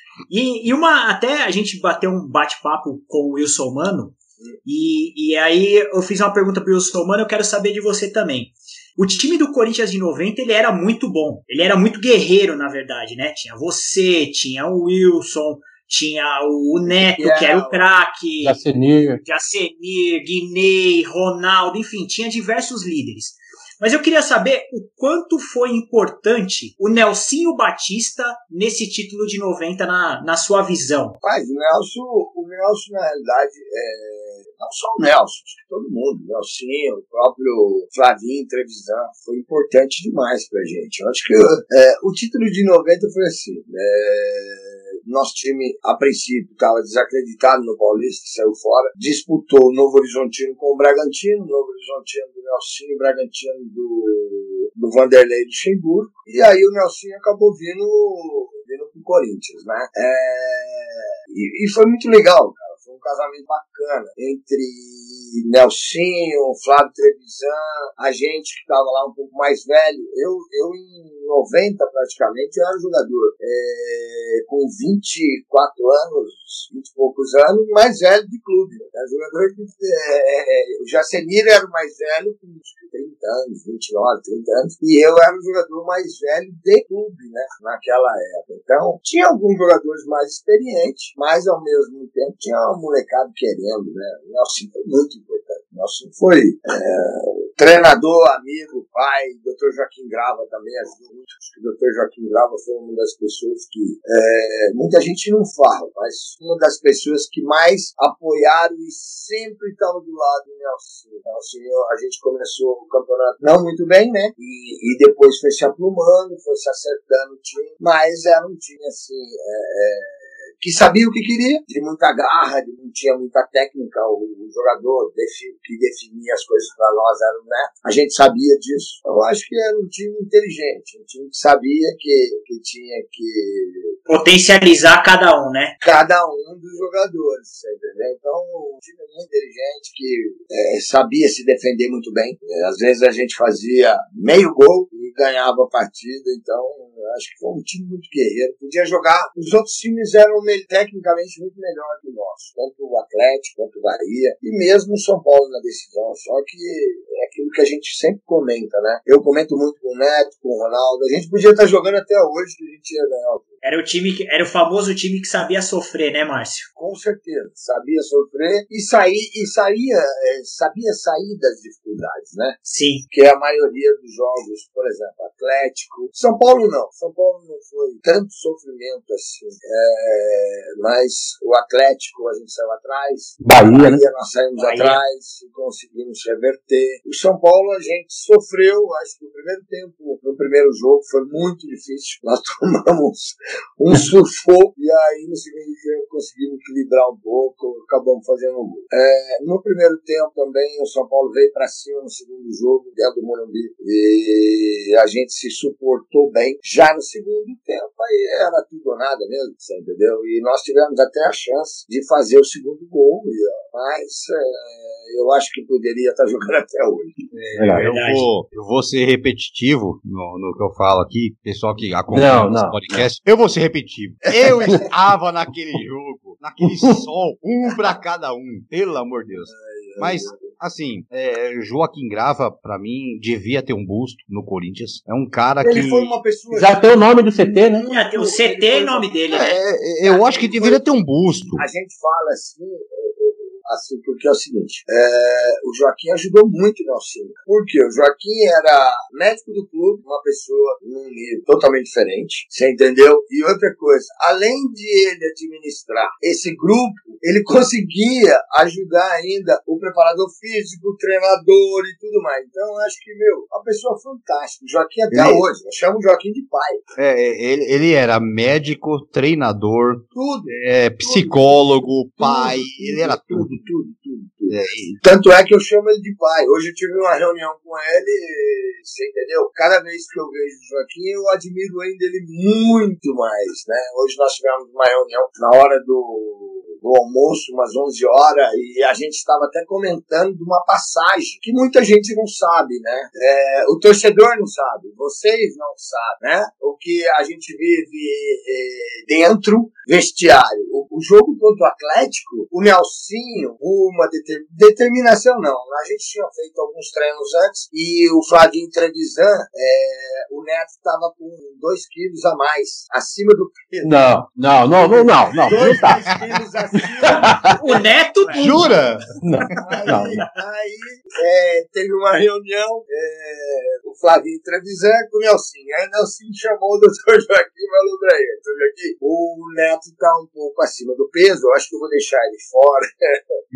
E, e uma, até a gente bateu um bate-papo com o Wilson Mano, e, e aí eu fiz uma pergunta pro Wilson Mano, eu quero saber de você também. O time do Corinthians de 90 ele era muito bom. Ele era muito guerreiro, na verdade, né? Tinha você, tinha o Wilson, tinha o Neto, yeah. que era o craque. Jacenir. Jacenir, Guinei, Ronaldo, enfim, tinha diversos líderes. Mas eu queria saber o quanto foi importante o Nelsinho Batista nesse título de 90 na, na sua visão. Pai, o Nelson, o Nelson, na realidade, é, não só o Nelson, todo mundo, o Nelsinho, o próprio Flavinho Trevisan, foi importante demais pra gente. Eu acho que é, o título de 90 foi assim. É, nosso time, a princípio, estava desacreditado no Paulista, saiu fora. Disputou o Novo Horizontino com o Bragantino, Novo Horizontino do Nelsinho, Bragantino do, do Vanderlei Luxemburgo. E aí o Nelsinho acabou vindo, vindo pro Corinthians, né? É, e, e foi muito legal, cara. Foi um casamento bacana entre Nelsinho, Flávio Trevisan, a gente que estava lá um pouco mais velho. Eu, eu em 90 praticamente eu era jogador. É, com 24 anos, 20 e poucos anos, mais velho de clube. Era jogador de. É, o Jacenir era o mais velho, com 30 anos, 29, 30 anos, e eu era o jogador mais velho de clube, né? Naquela época. Então, tinha alguns jogadores mais experientes, mas ao mesmo tempo tinha um molecado querendo, né? O Nelson foi muito Nelson foi é, treinador, amigo, pai, Dr. Joaquim Grava também ajudou muito. Acho que o Dr. Joaquim Grava foi uma das pessoas que é, muita gente não fala, mas uma das pessoas que mais apoiaram e sempre estavam do lado do Nelson. Então, assim, a gente começou o campeonato não muito bem, né? E, e depois foi se aprumando, foi se acertando o time, mas era um time assim. É, é que sabia o que queria, de muita garra, de não tinha muita técnica. O, o jogador que definia as coisas para nós era o Neto. A gente sabia disso. Eu acho que era um time inteligente, um time que sabia que, que tinha que potencializar cada um, né? Cada um dos jogadores, entendeu? Então, um time muito inteligente que é, sabia se defender muito bem. Às vezes a gente fazia meio gol e ganhava a partida, então acho que foi um time muito guerreiro. Podia jogar. Os outros times eram tecnicamente muito melhor que o nosso, tanto o Atlético quanto o Bahia, e mesmo o São Paulo na decisão. Só que é aquilo que a gente sempre comenta, né? Eu comento muito com o Neto, com o Ronaldo. A gente podia estar jogando até hoje que a gente ia ganhar era o time que, era o famoso time que sabia sofrer, né, Márcio? Com certeza, sabia sofrer e sair e saía, é, sabia sair das dificuldades, né? Sim. Que é a maioria dos jogos, por exemplo, Atlético, São Paulo não, São Paulo não foi tanto sofrimento assim, é, mas o Atlético a gente saiu atrás, Bahia, Bahia né? nós saímos Bahia. atrás e conseguimos reverter. O São Paulo a gente sofreu, acho que o primeiro tempo, no primeiro jogo foi muito difícil, nós tomamos um surfou e aí no segundo tempo conseguimos equilibrar um pouco, acabamos fazendo um gol. É, no primeiro tempo também o São Paulo veio para cima no segundo jogo, dentro do Morumbi, e a gente se suportou bem. Já no segundo tempo aí era tudo ou nada mesmo, você entendeu? E nós tivemos até a chance de fazer o segundo gol, mas é, eu acho que poderia estar jogando até hoje. É, eu, vou, eu vou ser repetitivo no, no que eu falo aqui, pessoal que acompanha o podcast. Eu vou ser repetitivo. Eu estava naquele jogo, naquele sol, um para cada um, pelo amor de Deus. Mas, assim, é, Joaquim Grava, para mim, devia ter um busto no Corinthians. É um cara ele que. Foi uma pessoa Já tem o nome do CT, né? O CT em nome dele, né? É, eu acho que deveria ter um busto. A gente fala assim, assim, porque é o seguinte, é, o Joaquim ajudou muito o Nelson. Por quê? O Joaquim era médico do clube, uma pessoa num nível totalmente diferente, você entendeu? E outra coisa, além de ele administrar esse grupo, ele conseguia ajudar ainda o preparador físico, o treinador e tudo mais. Então, acho que, meu, uma pessoa fantástica. O Joaquim até ele... hoje, eu chamo o Joaquim de pai. É, é, ele, ele era médico, treinador, tudo, é, psicólogo, tudo, pai, tudo, ele era tudo tudo, tudo, tudo. É, Tanto é que eu chamo ele de pai. Hoje eu tive uma reunião com ele, você entendeu? Cada vez que eu vejo o Joaquim, eu admiro ainda ele muito mais, né? Hoje nós tivemos uma reunião na hora do do almoço, umas 11 horas, e a gente estava até comentando de uma passagem que muita gente não sabe, né? É, o torcedor não sabe, vocês não sabem, né? O que a gente vive é, dentro vestiário. O, jogo contra o Atlético, o Nelsinho, uma deter, determinação não. A gente tinha feito alguns treinos antes e o Flavinho Trevisan, é, o Neto estava com 2 quilos a mais, acima do peso. Não, não, não, não, não. não, dois, tá. quilos acima. o Neto Jura? Não, aí, não, aí é, teve uma reunião, é, o Flavinho Trevisan com o Nelsinho. Aí o Nelsinho chamou o doutor Joaquim e falou pra ele, doutor Joaquim, o Neto Neto está um pouco acima do peso, eu acho que eu vou deixar ele fora.